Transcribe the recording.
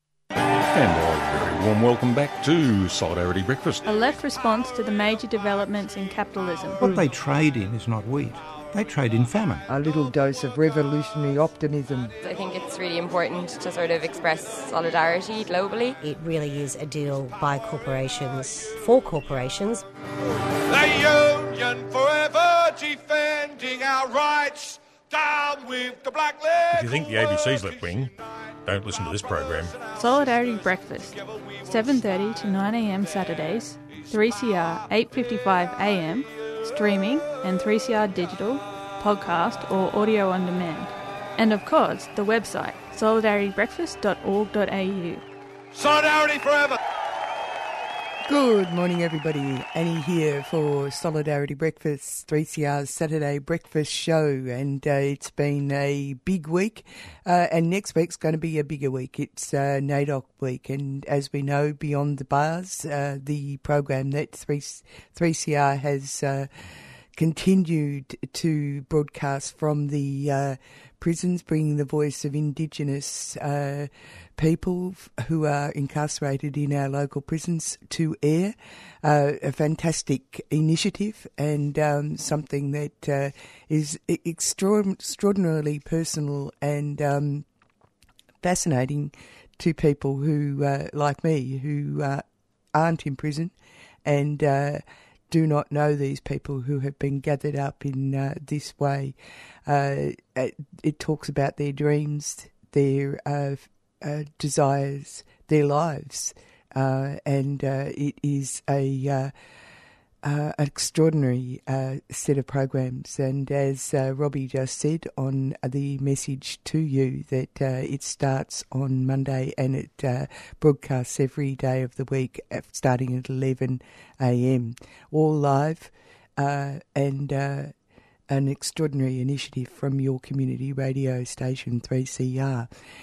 And a very warm welcome back to Solidarity Breakfast. A left response to the major developments in capitalism. What they trade in is not wheat. They trade in famine. A little dose of revolutionary optimism. I think it's really important to sort of express solidarity globally. It really is a deal by corporations for corporations. The union forever defending our rights. Down with the black leg. If you think the ABC's left wing, don't listen to this program. Solidarity Breakfast, 7:30 to 9 a.m. Saturdays, 3CR 8:55 a.m. streaming and 3CR digital, podcast or audio on demand. And of course, the website solidaritybreakfast.org.au. Solidarity forever. Good morning, everybody. Annie here for Solidarity Breakfast, 3CR's Saturday breakfast show. And uh, it's been a big week. Uh, and next week's going to be a bigger week. It's uh, NAIDOC week. And as we know, Beyond the Bars, uh, the program that 3, 3CR has uh, continued to broadcast from the uh, prisons, bringing the voice of Indigenous uh, people who are incarcerated in our local prisons to air. Uh, a fantastic initiative and um, something that uh, is extra- extraordinarily personal and um, fascinating to people who, uh, like me, who uh, aren't in prison and uh, do not know these people who have been gathered up in uh, this way. Uh, it, it, talks about their dreams, their uh desires, their lives, uh, and uh, it is a uh, an extraordinary uh, set of programs. And as uh, Robbie just said on the message to you, that it starts on Monday and it broadcasts every day of the week, starting at 11 a.m. All live and an extraordinary initiative from your community radio station 3CR.